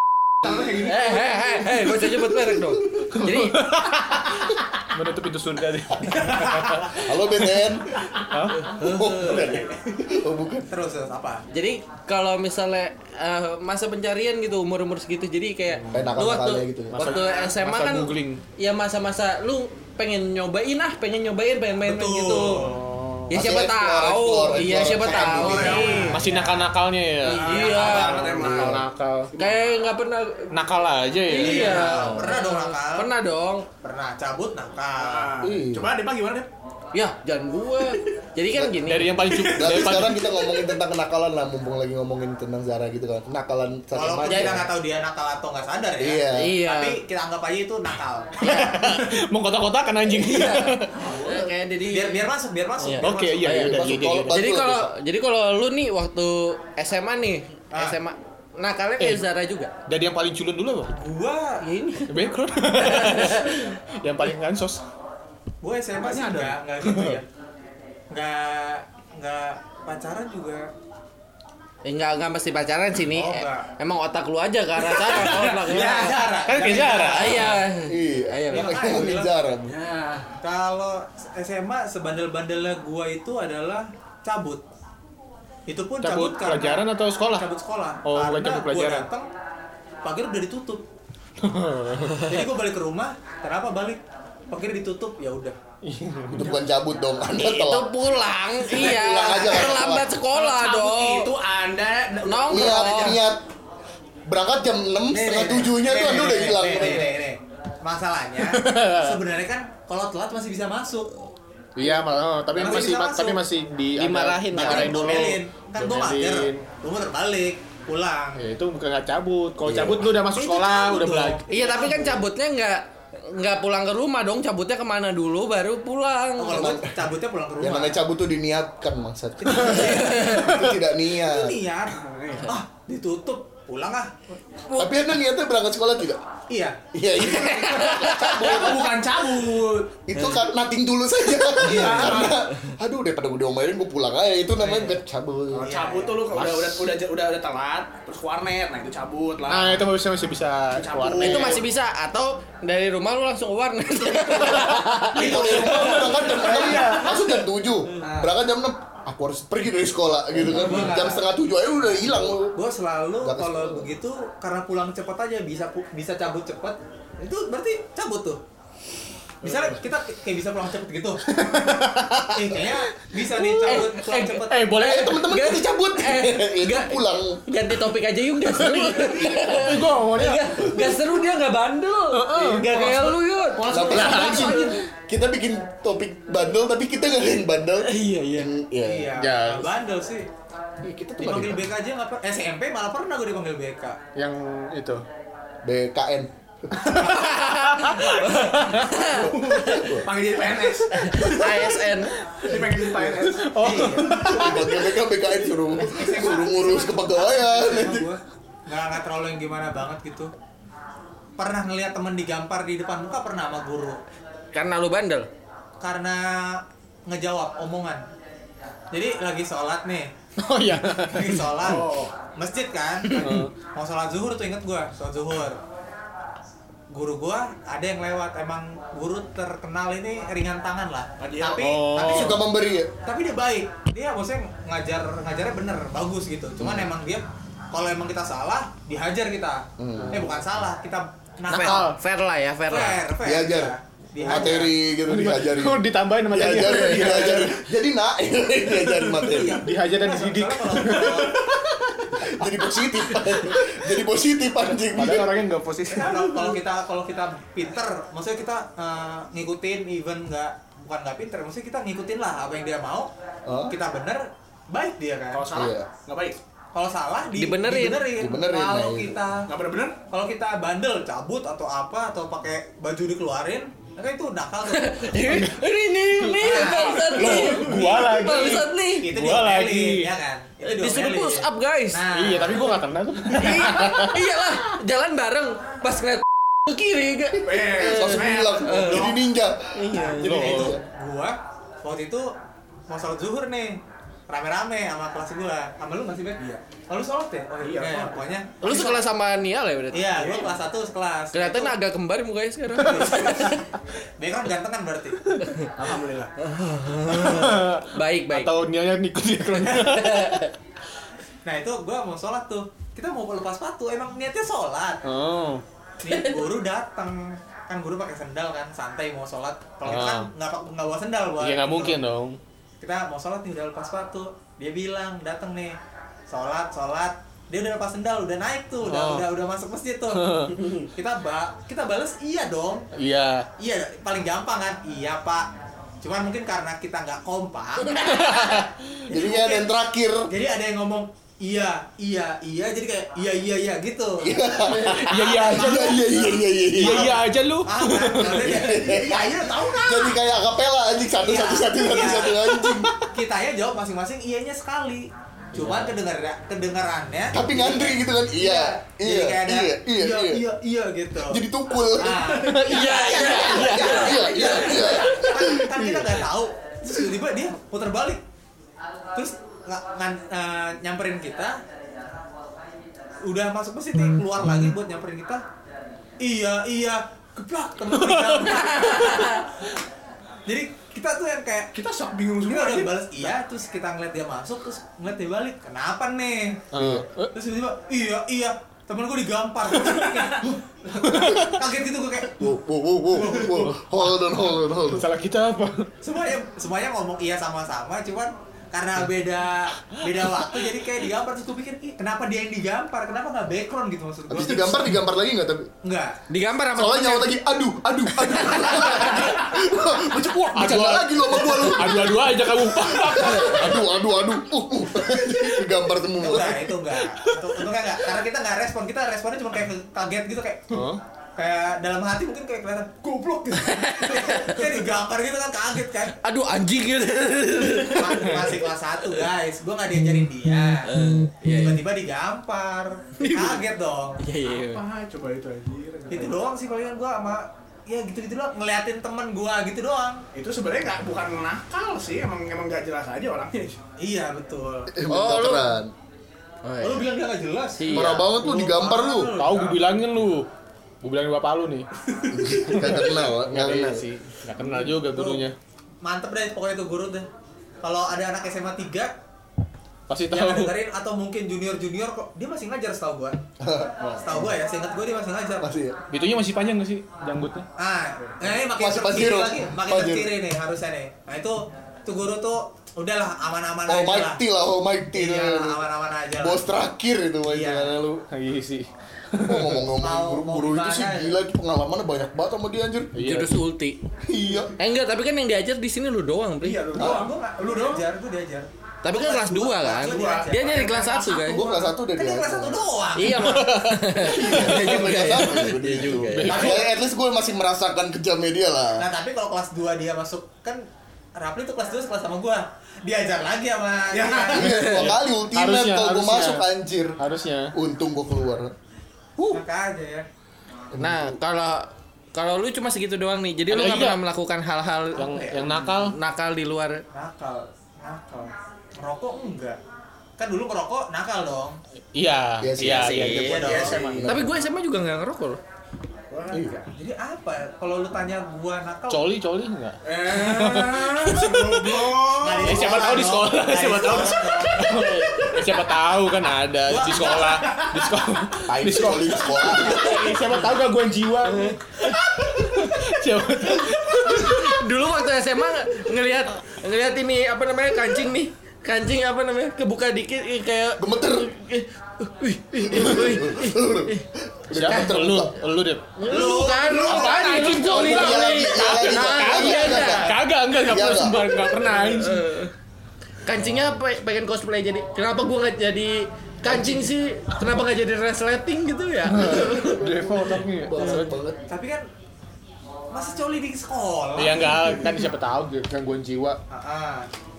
orang kayak gini. Eh eh eh eh gua usah nyebut merek dong. Jadi Menutup pintu surga deh. Halo BTN. Hah? Oh, bukan. ya? Oh, bukan. Terus terus apa? jadi kalau misalnya eh, masa pencarian gitu umur-umur segitu jadi kayak Kayak nakal-nakalnya lu waktu gitu ya. waktu SMA masa kan googling. ya masa-masa lu pengen nyobain ah, pengen nyobain pengen main main Betul. gitu. Ya Masih siapa explore, tahu, explore, iya explore, gitu. siapa tekan tahu. dulu. nih. Masih nakal-nakalnya ya. Iya. Nakal-nakal. Kayak nggak pernah Nakal aja ya. Iya. Pernah dong nakal. pernah dong. Pernah cabut nakal. Ah, Hmm. Ih. Coba Depa gimana Dep? Ya, jangan gua. Jadi kan gini. Dari yang paling cukup. Berarti Dari sekarang paling kita ngomongin tentang kenakalan lah, mumpung lagi ngomongin tentang Zara gitu kan. Kenakalan satu Walaupun remaja. kita nggak tahu dia nakal atau nggak sadar ya. Iya. Iya. Tapi kita anggap aja itu nakal. mau kotak-kotakan anjing. Eh, kayak jadi Biar biar masuk, biar masuk. Iya. biar Oke masuk. iya iya Ayo, udah masuk iya iya, kolom. iya. Jadi Bantu lah, kalau jadi kalau lu nih waktu SMA nih, Ah. SMA Nah, kalian kayak Eh. Zara juga. Dari yang paling culun dulu apa? Gua Ya ini. Background. yang paling gansos. gua SMA sih nggak nggak gitu ya. Nggak nggak pacaran juga. Eh, enggak enggak mesti pacaran sih nih. Oh, Eh, enggak. Emang otak lu aja ke arah Zara kalau otak lu. Ya, Zara. Kan kayak Zara. Ah, Iya. Iya, Ayo. yang makanya gua ngomongin bilang. Zara. Kalau SMA sebandel-bandelnya gua itu adalah cabut. Itu pun Cabut cabut, karena- pelajaran atau sekolah? cabut sekolah. Oh, karena bukan cabut gua pelajaran. datang pagar udah ditutup. Jadi gua balik ke rumah, kenapa balik? Pagar ditutup, ya udah. Itu bukan cabut dong, Anda Iya, Itu telat. pulang, iya. Pulang aja, kan? Terlambat sekolah Cabut dong. Itu Anda Niat, Nongkrong. niat. Berangkat jam 6, setengah tujuhnya tuh Anda udah hilang. Nih, nih, nih, nih. Masalahnya sebenarnya kan kalau telat masih bisa masuk. Iya, malah tapi Masih masih bisa masuk. tapi masih di ada- Dimarahin, dimarahin kan? dulu. Domelin. Kan gua mager, Domelin. gua muter balik, pulang. Ya, itu bukan nggak cabut. Kalau cabut lu udah masuk Itu sekolah, cabut udah dong. belajar. Iya tapi kan cabutnya nggak nggak pulang ke rumah dong cabutnya kemana dulu baru Iya. pulang. Oh, kalau gua cabutnya pulang ke rumah. Yang namanya cabut tuh diniatkan, maksud. Itu tidak niat. niat ah ditutup pulang ah Tapi Anda niatnya berangkat sekolah tidak? iya Iya, iya. bukan cabut. itu kan nating dulu saja. Karena aduh daripada gue diomelin gue pulang aja itu namanya bukan cabut. Kalau cabut tuh lu kalau udah udah udah udah udah telat, terus ke warnet, nah itu cabut lah. Nah, itu masih masih bisa ke Cabut. warnet. Itu masih bisa atau dari rumah lu langsung ke warnet. Itu dari rumah gua berangkat jam 6, masuk jam 7. Berangkat jam 6, aku harus pergi dari sekolah gitu kan. Jam setengah 7 aja udah hilang. gue selalu Gak ke kalau sekolah. begitu karena pulang cepet aja bisa pu- bisa cabut cepet itu berarti cabut tuh misalnya kita kayak bisa pulang cepet gitu eh kayaknya bisa nih cabut pulang cepet Eh, boleh Eh teman-teman Gak- itu cabut. Eh, Itu gak- pulang. Ganti topik aja yuk gak seru. Iya. Eh, gua ngomongnya Gak, gak seru dia gak bandel. Gak kayak lu yuk. Nah, lagi kita bikin topik bandel tapi kita gak ada yang bandel. Iya iya. Iya. iya Ya. nggak bandel sih Kita tuh dipanggil bandel. BK aja nggak pernah SMP malah pernah gue dipanggil BK yang itu. BKN. Panggil jadi PNS. ASN. Dipanggil jadi PNS. Oh, Iya. Dipanggil mereka BKN suruh suruh ngurus kepegawaian. gue nggak nggak terlalu yang gimana banget gitu pernah ngelihat temen digampar di depan muka pernah sama guru Karena lu bandel. karena ngejawab omongan jadi lagi sholat nih oh iya. lagi sholat masjid kan mau sholat zuhur tuh inget gua sholat zuhur guru gua ada yang lewat emang guru terkenal ini ringan tangan lah tapi Oh. tapi suka memberi ya tapi dia baik dia maksudnya ngajar ngajarnya bener bagus gitu cuman emang dia kalau emang kita salah dihajar kita eh bukan salah kita Fair, nakal fair lah ya fair lah. fair fair diajar kita. Dihajar. materi gitu diajarin Oh, ditambahin sama tadi. diajarin diajarin jadi nak diajarin materi Iya. Dihajar dan Nah, dididik. soalnya kalau- kalau- jadi positif jadi positif anjing kan Padahal orangnya nggak posisi. kalau kalau kita kalau kita pinter maksudnya kita eh, ngikutin even nggak bukan nggak pinter maksudnya kita ngikutin lah apa yang dia mau Oh. kita bener baik dia kan Kalau salah, Iya. nggak baik. kalau salah di, Dibenerin. dibenerin. Dibenerin, kalau nah, iya. kita Nggak bener-bener? kalau kita bandel cabut atau apa atau pakai baju dikeluarin kan itu nakal tuh ini ini ini bangsat nih gua lagi. bangsat nih itu Gua diomelin, lagi. ya kan itu disuruh diomelin. push up guys nah Iya, tapi gua nggak kena tuh. iya iyalah jalan bareng pas ngeliat ke kiri enggak Eh, langsung sosmed. bilang jadi ninja Loh. ya gitu. gua waktu itu mau sholat zuhur nih rame-rame sama kelas gua sama lu masih bet iya lu sholat ya oh iya, Iya. pokoknya lu sekolah sama Nia lah ya berarti iya gua kelas satu sekelas kelihatan agak kembar mukanya sekarang Iya. background ganteng kan berarti Alhamdulillah. baik baik Atau dia yang ikut dia nah itu gua mau sholat tuh kita mau lepas sepatu emang niatnya sholat Oh. nih guru datang kan guru pakai sendal kan santai mau sholat kalau kita kan Ah. nggak pak- nggak bawa sendal buat Ya nggak gitu. mungkin dong. kita mau sholat nih udah lepas sepatu dia bilang dateng nih sholat sholat dia udah lepas sendal udah naik tuh udah Oh. udah udah masuk masjid tuh kita ba kita bales iya dong Iya. iya paling gampang kan iya pak cuman mungkin karena kita nggak kompak jadinya ya ada yang terakhir jadi ada yang ngomong iya iya iya jadi kayak iya iya iya gitu Iya iya aja lu. iya iya iya iya iya Iya iya aja lu. ah kan Maksudnya dia, iya iya iya tahu kan jadi kayak akapela anjing satu satu satu satu satu anjing kita ya jawab masing-masing iyanya sekali cuman kedengar kedengarannya Iya. tapi ngantri gitu kan iya jadi iya kayak ada iya iya iya iya iya gitu jadi tukul Nah, iya iya iya iya iya iya kan, kan kita nggak tahu terus tiba-tiba dia putar balik terus nga- ngan- eh, nyamperin kita udah masuk mesin nih keluar lagi buat nyamperin kita iya iya geblak temen meninggal. jadi kita tuh yang kayak Kita sok bingung kita semua. udah anjing. balas iya terus kita ngeliat dia masuk terus ngeliat dia balik kenapa nih Eh, eh, terus tiba-tiba iya iya temen gue digampar kaget gitu gue kayak wow wow wow wow wow hold on hold on hold on Salah kita apa? semuanya semuanya ngomong iya sama-sama cuman karena beda beda waktu jadi kayak digampar terus gue pikir ih kenapa dia yang digampar kenapa nggak background gitu maksud gue habis digambar digambar lagi nggak tapi nggak digambar sama soalnya nyawa temennya. lagi aduh aduh aduh Wah, macam wah bercanda Aduh. lagi lo sama gua lu Adu-adu aja kamu. aduh aduh aduh uh, uh. digambar itu semua enggak itu enggak itu, itu enggak, enggak karena kita nggak respon kita responnya cuma kayak ke- kaget gitu kayak Oh. kayak dalam hati mungkin kayak kelihatan goblok gitu kayak digampar gitu kan kaget kan aduh anjing gitu Ma- masih kelas 1 guys gue nggak diajarin dia iya, iya. tiba-tiba digampar kaget dong iya iya Apa? Coba itu anjir. itu Gitu doang sih palingan gua sama ya gitu-gitu doang ngeliatin temen gua gitu doang Itu sebenarnya nggak bukan nakal sih, emang emang nggak jelas aja orangnya. iya betul Eh, Oh, lu- keren. Oh, lu bilang dia gak jelas Iya. Parah banget lu digambar lu. Tahu gue bilangin lu. Gue bilangin bapak lu nih. Gak kenal, gak Iya kenal. sih. Gak kenal juga gurunya. mantep deh pokoknya tuh guru deh kalau ada anak SMA 3 Pasti Iya, yang kan tahu. dengerin atau mungkin junior-junior kok dia masih ngajar setahu gua setahu gua ya seingat gua dia masih ngajar Masih ya? Itunya masih panjang gak sih janggutnya? ah nah ini makin Masih ke kiri Pajero. lagi makin ke Pajero. kiri nih harusnya nih nah itu tuh guru tuh udahlah aman-aman Oh aja lah Mighty lah, oh Mighty iya aman-aman aja lah Bos terakhir itu Mighty Iya. karena lu Iya sih. Oh, Ngomong-ngomong Mau- guru-guru itu mau sih gimana ya? gila pengalamannya banyak banget sama dia anjir Iya. jurus ulti Iya eh enggak tapi kan yang diajar di sini lu doang Pri Iya, Gua- lu doang. gua nggak- Lu lu doang. diajar gua diajar tapi kan kelas 2 kan Gua diajar. dia dari kelas 1 guys Gua kelas satu udah kan dia kelas satu doang iya mah iya juga Kelas ya satu iya juga ya. Tapi at least gue masih merasakan kejamnya dia lah Nah tapi kalau kelas 2 dia masuk kan Rapli tuh kelas 2 sekelas sama gua Diajar lagi sama dia Iya, dua kali ultimate Harusnya, kalau gue harusnya. masuk anjir Harusnya. Untung gue keluar Makanya ya nah kalau kalau lu cuma segitu doang nih jadi lu Ada nggak lagi pernah nggak? melakukan hal-hal Yang ya? yang nakal. nakal di luar Nakal Nakal Ngerokok enggak Kan dulu ngerokok nakal dong Iya. Iya Iya sih, iya. iya sih. iya. Iya dong tapi gue SMA juga nggak ngerokok loh Iya Jadi apa ya? Kalau lu tanya gua nakal Nah. Coli coli enggak? Eh, si goblok. Nggak di Eh, siapa sekolah tahu di oh, dong. sekolah, Nggak di siapa tahu. sekolah dong. Eh, siapa tahu kan ada di sekolah di sekolah Tai di sekolah sekolah di sekolah Eh, siapa tahu gangguan jiwa siapa tahu dulu waktu SMA ngelihat ngelihat ini apa namanya kancing nih kancing apa namanya kebuka dikit ih, kayak Gemeter. Ih, ih, ih, ih, ih, ih. Siapa? Lu, lu deh. lu kan lu kan itu Oh, joli iya lagi, joli iya lagi. Nah, Kagak, iya kagak. dah. Kagak, Iya, enggak, enggak pernah enggak. sembar, enggak pernah anjing. kancingnya apa ya? pengen cosplay jadi kenapa gua nggak jadi kancing sih kenapa nggak jadi resleting gitu ya Devo tapi. Bangsat banget. Tapi kan masih coli di sekolah. Ya enggak, kan siapa tahu dia gangguan jiwa. Ah, ah.